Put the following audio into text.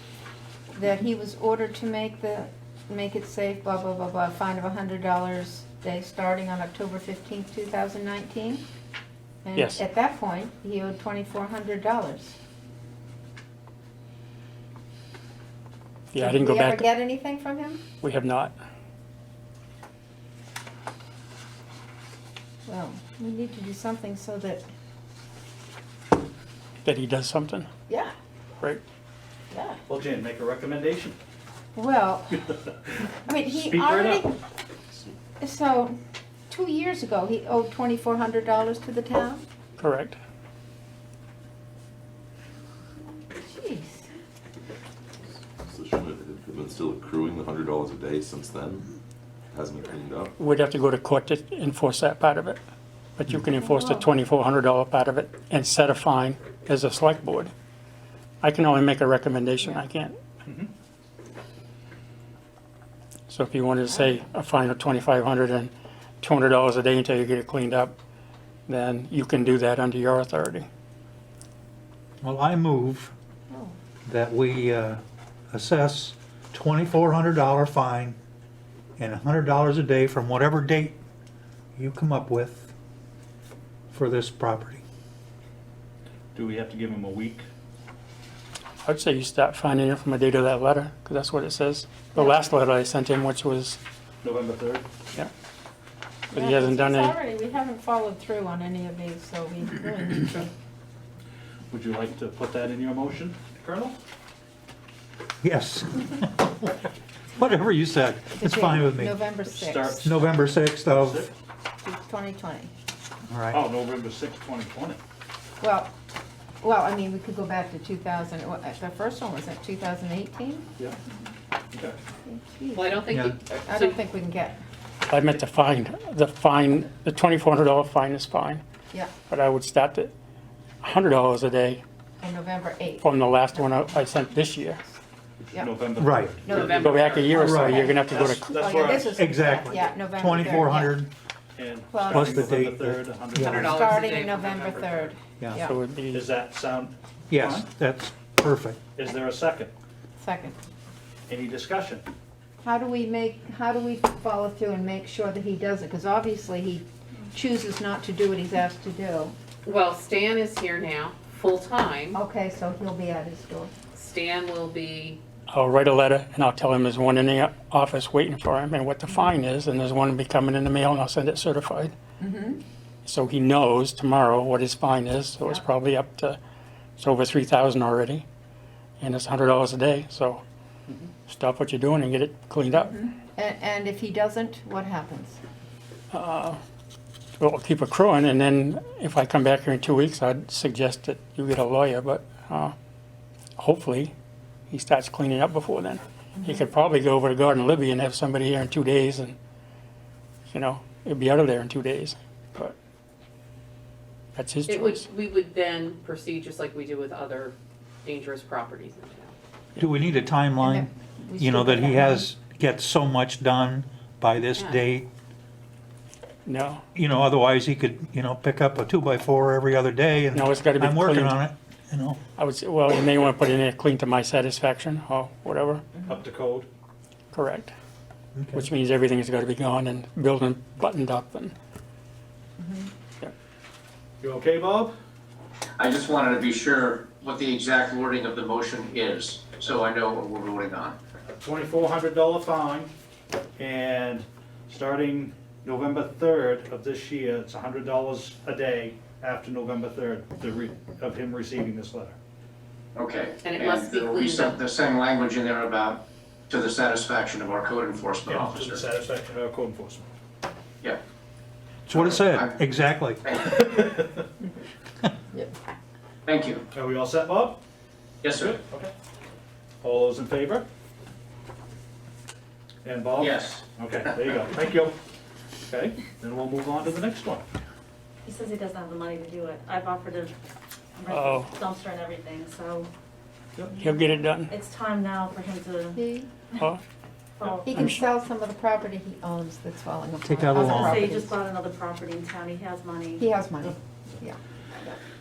that he was ordered to make the, make it safe, blah, blah, blah, blah, fine of $100 day starting on October 15th, 2019. Yes. And at that point, he owed $2,400. Yeah, I didn't go back. Did we ever get anything from him? We have not. Well, we need to do something so that, That he does something, yeah, right? yeah. Well, Jan, make a recommendation. Well, I mean, he Speak right already, up. so, two years ago, he owed twenty-four hundred dollars to the town? Correct. Jeez, So shouldn't it have been still accruing the hundred dollars a day since then? Hasn't been cleaned up? We'd have to go to court to enforce that part of it. But you Mm-hmm. can enforce Oh, the twenty-four hundred dollar part of it and set a fine as a select board. I can only make a recommendation, I can't. Mm-hmm. So if you wanted to say a fine of twenty-five hundred and two hundred dollars a day until you get it cleaned up, then you can do that under your authority. Well, I move oh, that we uh, assess $2,400 fine and $100 a day from whatever date you come up with for this property. Do we have to give him a week? I'd say you start finding it from the date of that letter, because that's what it says. The last letter I sent him, which was, November third? yeah. Oh. But Yeah, he hasn't done it's any, Already, we haven't followed through on any of these, so we really need to. Would you like to put that in your motion, Colonel? Yes. Whatever you said, it's fine with me. November Start- sixth, November 6th of, Six? twenty twenty. all Oh, right. November sixth, twenty twenty. Well, well, I mean, we could go back to two thousand, uh, the first one was at two thousand eighteen? Yeah. Okay. Well, I don't think, you- I so don't think we can get, I meant to find, the fine, the twenty-four hundred dollar fine is fine, yeah, but I would start at hundred dollars a day on November eighth, from the last one I I sent this year. yeah. November. Right. third. November. Go back a year or so, Right. you're gonna have to go That's to, that's Oh, yeah, where I, this is- Exactly. Yeah, November third. yeah. 2,400, and Well, starting Plus the November date. third, a hundred Yeah. dollars. Starting from November November third. Yeah. so it would be, Does that sound? yes, fine? that's perfect. Is there a second? Second. Any discussion? How do we make, how do we follow through and make sure that he does it? Because obviously he chooses not to do what he's asked to do. well, Stan is here now, full-time. Oh. Okay, so he'll be at his door. Stan will be, I'll write a letter and I'll tell him there's one in the office waiting for him and what the fine is, and there's one to be coming in the mail and I'll send it certified. So he knows tomorrow what his fine is, so it's Yeah. probably up to, it's over three thousand already, and it's hundred dollars a day, so stop what you're doing and get it cleaned up. And, and if he doesn't, what happens? Well, I'll keep accruing, and then if I come back here in two weeks, I'd suggest that you get a lawyer, but uh, hopefully he starts cleaning up before then. He could probably go over to Garden Libby and have somebody here in two days, and, you know, it'd be out of there in two days, but that's his it would, choice. we would then proceed just like we do with other dangerous properties in town. Do we need a timeline? We You know, still that got he has, gets so much done by this Yeah. date? No, you know, otherwise he could, you know, pick up a two-by-four every other day and. No, it's gotta be I'm working cleaned. on it, you know, I would say, well, you may want to put in there, clean to my satisfaction, or whatever, Up to code? correct. Which means everything's got to be gone and building buttoned up and. You okay, Bob? I just wanted to be sure what the exact wording of the motion is, so I know what we're voting on. Twenty-four hundred dollar fine, and starting November third of this year, it's hundred dollars a day after November third, the re, of him receiving this letter. Okay. And it must be there will cleaned some- up. There's some language in there about to the satisfaction of our code enforcement Yeah, to the officer. satisfaction of our code enforcement. Yeah. that's what it said, I'm- exactly. Thank you. Are we all set, Bob? Yes, sir. Okay. All those in favor? And Bob? Yes. Okay, there you go. Thank you. Okay, then we'll move on to the next one. He says he doesn't have the money to do it. I've offered to Uh-oh. rent the dumpster and everything, so He'll get it done. it's time now for him to He, Oh, fall. he can sell some of the property he owns that's falling apart. Take out a Other loan. Say he properties. just bought another property in town, he has money. He has money, yeah.